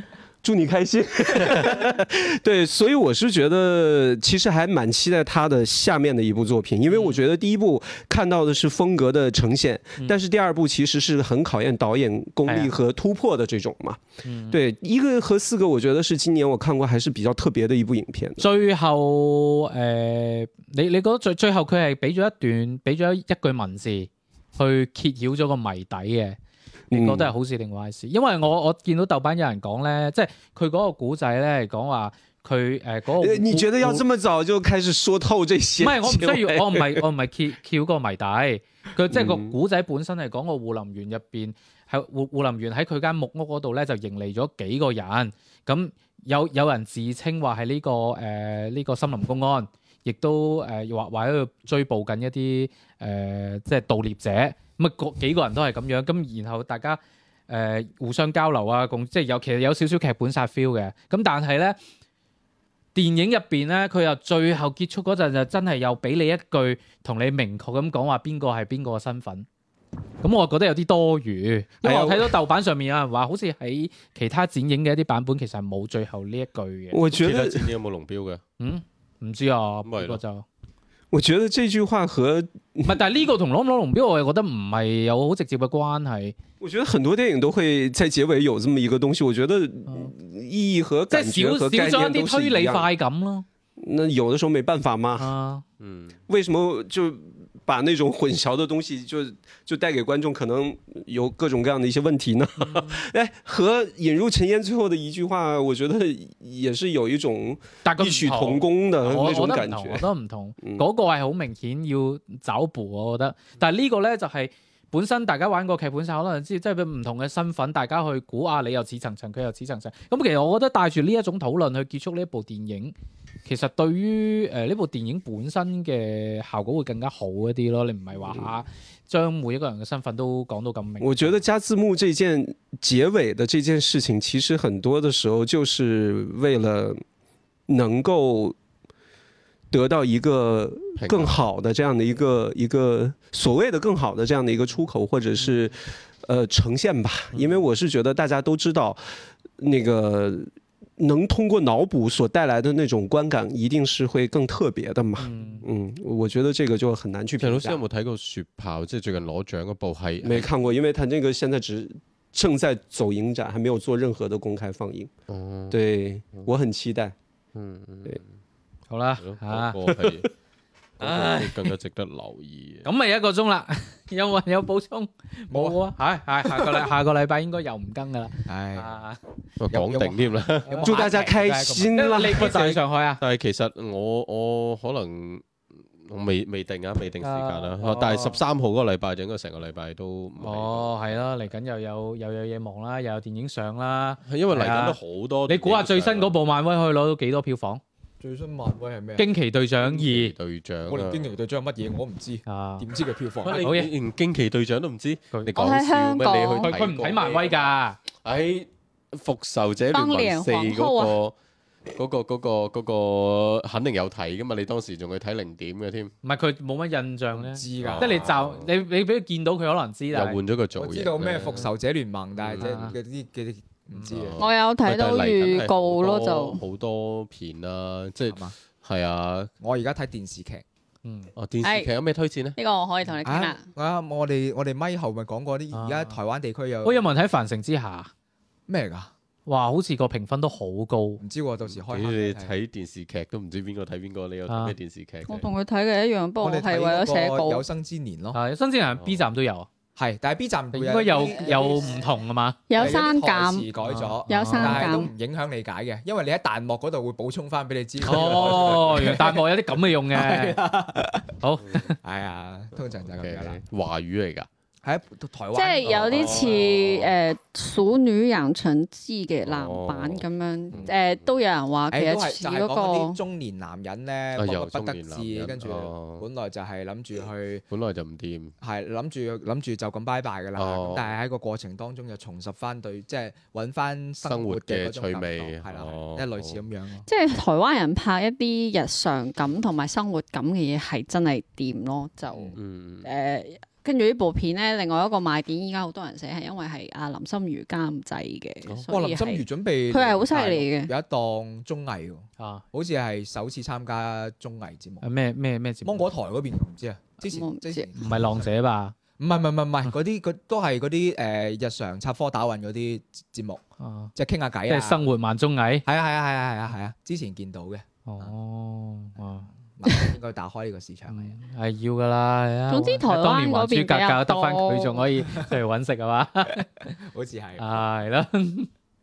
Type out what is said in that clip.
祝你开心。 对，所以我是觉得其实还蛮期待他的下面的一部作品，因为我觉得第一部看到的是风格的呈现，但是第二部其实是很考验导演功哎力呀和突破的这种嘛。嗯对，一个和四个，我觉得是今年我看過还是比较特别的一部影片。最後誒、呃你你覺得最最後佢係俾咗一段，俾咗一句文字去揭曉咗個謎底嘅，哎你嗯覺得係好事定壞事？因為我我見到豆瓣有人講咧，即係佢嗰個古仔咧係講話佢誒嗰個呃古，你觉得要这古么早就开始说透这些？唔係我唔需結尾要，我唔係我 唔係揭揭曉個謎底，佢即係個古仔本身係講個護林員入邊喺護護林員喺佢間木屋嗰度咧就迎嚟咗幾個人，咁有有人自稱話係呢個誒呢、個森林公安，亦都誒話話喺度追捕緊一啲誒、呃即係盜獵者，咁啊個幾個人都係咁樣，咁然後大家誒、呃互相交流啊，共即係有其實有少少劇本殺 feel 嘅，咁但係咧。電影入邊咧，佢又最後結束嗰陣就真係又俾你一句同你明確咁講話邊個係邊個嘅身份，咁我覺得有啲多餘，因為係啊我睇到豆瓣上面有人話，好似喺其他展映嘅一啲版本其實係冇最後呢一句嘅。 我其觉他得，展有冇龍標嘅？嗯，唔知啊，不咪係過咯就唔我覺得這句話和係，但係呢個同攞唔攞龍標，我又覺得唔係有好直接嘅關係。我覺得很多電影都會在結尾有這麼一個東西，我覺得意義和即感係覺少和少概咗念一都啲是推一理樣。快感咯。那有的時候沒辦法嘛，啊，嗯，為什麼就把那種混淆的東西就就帶給觀眾，可能有各種各樣的一些問題呢？嗯 哎，和引入陳嫣最後的一句話，我覺得也是有一種但係異曲佢唔同工的啊我那我種覺得唔感同，覺我覺。得唔同，嗯嗰個係好明顯要找步，我覺得。但係呢個咧就係本身大家玩過劇本殺，可能知即係唔同嘅身份，大家去估啊，你又似層層，佢又似層層。咁其實我覺得帶住呢一種討論去結束呢一部電影，其實對於誒呢部電影本身嘅效果會更加好一啲咯。你唔係話嚇將每一個人嘅身份都講到咁明。我覺得加字幕這件結尾的這件事情，其實很多的時候就是為了能夠得到一個平更好的这樣的一個一個所謂的更好的這樣的一個出口，或者是呃呈現吧。因為我是覺得大家都知道，那個能通過腦補所帶來的那種觀感，一定是會更特別的嘛。嗯，嗯，我覺得這個就很難去陳老評師有價。冇睇過《雪豹》？即係最近攞獎嗰部啊係沒看過，因為他這個現在只正在走影展，還沒有做任何的公開放映。哦，對我很期待。好啦係咯嚇。嗰個係嗰個更加值得留意嘅。咁咪一個鐘啦， 有冇人有補充？冇啊，係係下個 禮下個禮拜應該又唔更噶啦。唉， 啊，咁講定添啦。祝大家開心啦！你幾時去上海啊？但係其實我我可能我未未定啊，未定時間啦。啊但係十三號嗰個禮拜就應該成個禮拜都唔喺度，哦，係啦，嚟緊又有又有嘢忙啦，又有電影上啦。係因為嚟係啊緊都好多。你估下最新嗰部漫威可以攞到幾多票房？最新漫威係咩？《驚奇隊長二》隊長啊，我連驚奇隊長係乜嘢我唔知，啊，點知佢票房？喂你好嘢你連驚奇隊長都唔知，我佢你講喺笑香咩？港你佢去佢唔睇漫威。㗎，喺復仇者聯盟四當年皇后啊嗰個嗰個嗰個嗰個肯定有睇噶嘛？你當時仲去睇零點嘅添，唔係佢冇乜印象咧。唔知即㗎，係你就你你俾佢見到佢可能知又啦換。咗個造我型。知道咩復仇啊者聯盟，但係即嗯係嗰啲嗰啲唔知啊。我有睇到預告咯，嗯喂但係嚟緊係好多就好多片啦，即係係嘛係啊，我而家睇電視劇嗯，哦電視劇有咩推薦呢？呢個我可以同你傾啦啊。！啱我哋我哋咪後咪講過啲，而啊家台灣地區有我有冇人睇《繁城之下》？咩㗎？哇，好似個評分都好高。唔知喎，到時開你哋下睇。睇電視劇都唔知邊個睇邊個，你有啊睇咩電視劇啫？我同佢睇嘅一樣，不過我我哋係睇為咗寫嗰個有稿。生之年咯，啊，新鮮人 B 站都有啊，係，但係 B 站應會該有啲有啊唔同啊嘛。有刪台減，詞改咗，哦有刪但係都減。唔影響理解嘅，因為你喺彈幕嗰度會補充翻俾你知。 哦，原來彈幕有啲咁嘅 用嘅。好，係啊，通常就係咁樣啦。嘅華語嚟㗎，喺台灣哦即係有啲似誒《鼠女養成之》嘅男版咁樣，誒都有人話其哦誒都實係似就係嗰講嗰啲個中年男人咧，啊又不中得年男志，人跟住哦本來就係諗住去。本來就唔掂。係諗住諗住就咁拜拜㗎啦，哦咁但係喺個過程當中又重拾翻對，即係揾翻生活嘅嗰種生活嘅趣味感覺係啦，哦即係類似咁樣咯。即係台灣人拍一啲日常感同埋生活感嘅嘢係真係掂咯，就嗯 嗯，誒。跟住呢部片咧，另外一個賣點，依家好多人寫係因為係阿林心如監製嘅，嗯哦哇！所以林心如係準備佢係好犀利嘅有一檔綜藝喎，啊，好似係首次參加綜藝節目，嗯咩咩咩節目芒？果台嗰邊唔知啊，之前我唔知之前唔係浪姐吧？唔係唔係唔係唔係嗰啲嗰都係嗰啲誒日常插科打諢嗰啲節目，啊，即係傾下偈啊，即係生活萬中藝。係啊係啊係啊係啊係啊，之前見到嘅，哦，啊，嗱應該打開呢個市場係啊。係要噶啦。係啊總之台灣當年還珠嗰邊格格比較得多翻佢，仲可以出嚟揾食係嘛？好似係。啊係啦。